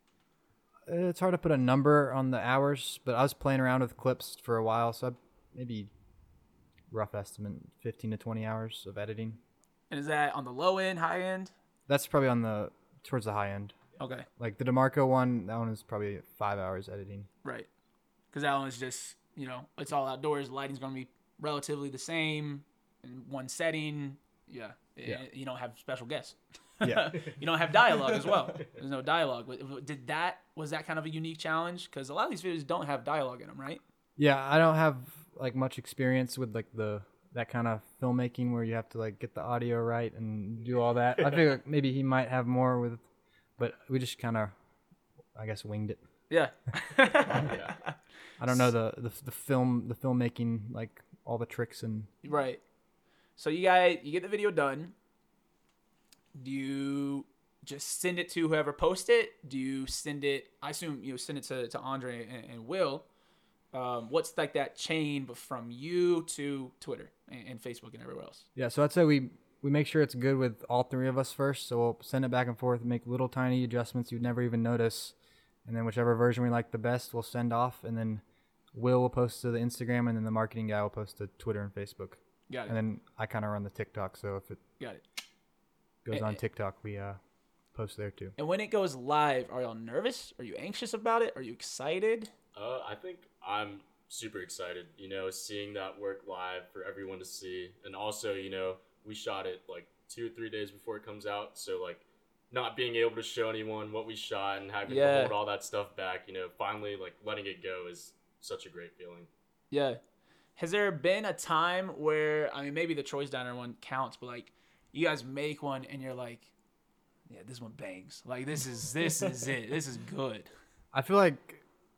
Uh, It's hard to put a number on the hours, but I was playing around with clips for a while, so I, maybe rough estimate, fifteen to twenty hours of editing. And is that on the low end, high end? That's probably on the towards the high end. Okay. Like the Demarco one, that one is probably five hours editing. Right. Because that one's just you know it's all outdoors. Lighting's gonna be relatively the same in one setting. Yeah. Yeah. You don't have special guests. Yeah. you don't have dialogue as well. There's no dialogue. But Did that was that kind of a unique challenge? Because a lot of these videos don't have dialogue in them, right? Yeah, I don't have like much experience with like the that kind of filmmaking where you have to like get the audio right and do all that. I figure maybe he might have more with, but we just kind of, I guess, winged it. Yeah. I don't know the, the the film the filmmaking like all the tricks and Right. So you guys, you get the video done. Do you just send it to whoever posted it? Do you send it? I assume you send it to, to Andre and, and Will. Um, what's like that chain, but from you to Twitter and, and Facebook and everywhere else? yeah. So I'd say we we make sure it's good with all three of us first. So we'll send it back and forth, make little tiny adjustments you'd never even notice, and then whichever version we like the best, we'll send off, and then Will will post to the Instagram, and then the marketing guy will post to Twitter and Facebook. Got and it. then I kind of run the TikTok. So if it Got it. goes Eh, on eh. TikTok, we uh, post there too. And when it goes live, are y'all nervous? Are you anxious about it? Are you excited? Uh, I think I'm super excited, you know, seeing that work live for everyone to see. And also, you know, we shot it like two or three days before it comes out. So, like, not being able to show anyone what we shot and having Yeah. to hold all that stuff back, you know, finally, like, letting it go is such a great feeling. Yeah. Has there been a time where I mean maybe the Troy's Diner one counts, but like you guys make one and you're like, Yeah, this one bangs. Like this is this is it. This is good. I feel like